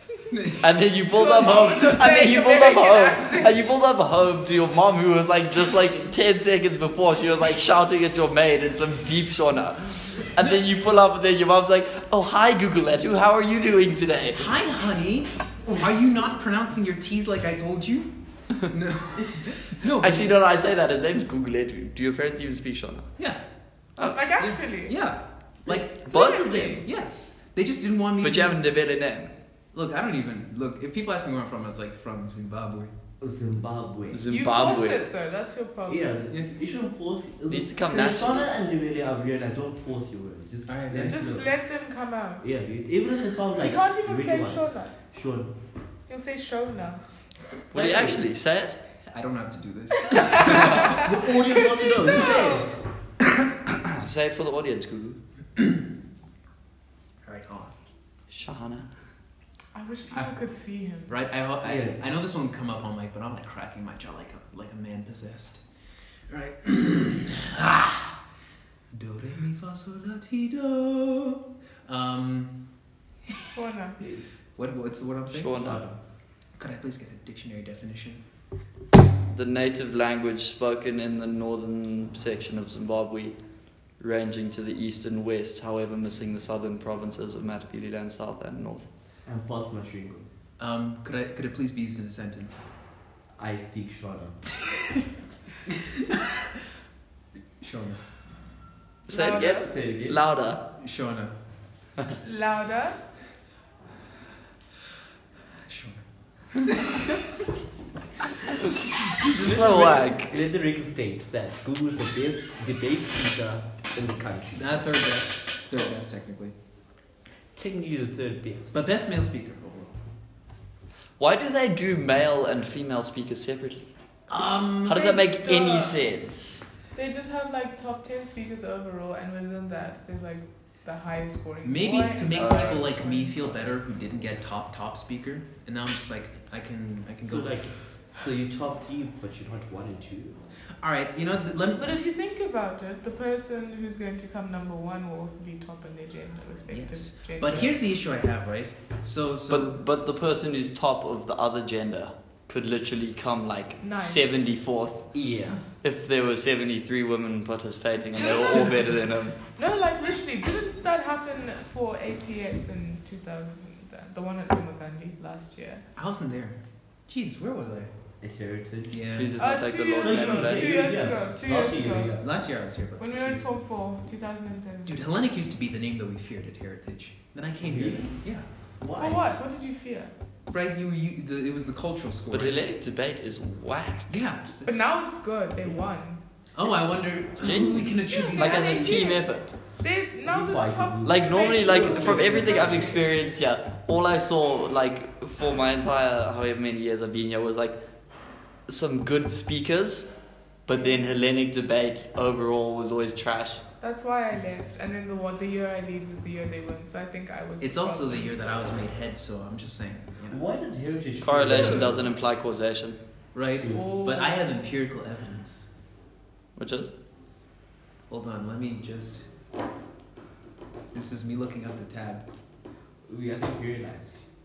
And then you pulled up home, and then you pulled up home, and you pulled up home to your mom, who was like just like ten seconds before she was like shouting at your maid in some deep sauna, and then you pull up, and then your mom's like, "Oh hi Google Etu, how are you doing today?" Hi, honey. Are you not pronouncing your T's like I told you? No. no. but- Actually, no, no, I say that his name's Google Etu. Do your parents even speak sauna? Yeah. Like actually. Oh, Yeah. Like, Both of them. yes. They just didn't want me But to you be- haven't developed a name. Look, I don't even. Look, if people ask me where I'm from, it's like from Zimbabwe. Zimbabwe. You force Zimbabwe. it though. That's your problem. Yeah, Yeah. you shouldn't force. Needs to come naturally. Sana and Nimelia have realized don't force your words. Just Alright, let Just it flow. let them come out. Yeah, you, even if it sounds like you can't even really say wild. Shona. Sure. You'll say Shona. Well, you actually say it. I don't have to do this. The audience wants to know. Who cares? Say it for the audience, Google. Alright, on. Shahana. I wish people could see him. Right? I, I, Yeah. I know this won't come up on mic, but I'm like cracking my jaw like a, like a man possessed. Right? ah! Do, re, mi, fa, sol, la, ti, do. Um, Shona. what, what's the word I'm saying? Shona. Could I please get a dictionary definition? the native language spoken in the northern section of Zimbabwe, ranging to the east and west, however, missing the southern provinces of Matabeleland south and north. And pass my shingle. Um, could, I, could it please be used in a sentence? I speak Shona. Shona. Say it again. Say it again. Louder. Shona. Louder. Shona. It's just so whack. Let the record state that Google is the best debate speaker in the country. Not third best. Third best, technically. Technically the third best. But best male speaker overall. Why do they do male and female speakers separately? Um, How does that make any Duh. sense? They just have like top 10 speakers overall, and within that, there's like the highest scoring. Maybe boy it's to and make the people highest like scoring- me feel better who didn't get top top speaker, and now I'm just like I can I can So go. like, so you top three, but you're not one and two. All right, you know th- let me. But if you think about it, the person who's going to come number one will also be top in their gender, respective Yes, gender. But here's the issue I have, right? So so But but the person who's top of the other gender could literally come like Ninth. seventy fourth Yeah. if there were seventy three women participating and they were all better than him. No, like literally, didn't that happen for ATS in 2000, the- the one at Umagandi last year? I wasn't there. Jeez, where was I? At Heritage. Yeah, Please just Uh, not take the two Lord's years name ago, in vain. two years ago, two Last years year, ago. yeah. last year I was here. But When we it's were in years- Form 4, 2007. Dude, Hellenic used to be the name that we feared at Heritage. Then I came here. Really? Yeah. For Why? what? What did you fear? Right, you, you the, it was the cultural score. But Hellenic debate is whack. Yeah. But that's- now it's good, they won. oh, I wonder who we can attribute Like that as a to. team effort. They now the Why? top. Like normally, like Facebook from everything I've is- experienced, yeah, all I saw like for my entire however many years I've been here was like some good speakers, but then Hellenic debate overall was always trash. That's why I left, and then the one the year I leave was the year they won. So I think I was. It's the also the problem. year that I was made head, so I'm just saying. You know. Why did Heritage? Correlation doesn't imply causation, Right. Oh. But I have empirical evidence. which is Hold on, let me just. This is me looking up the tab. We I think realized.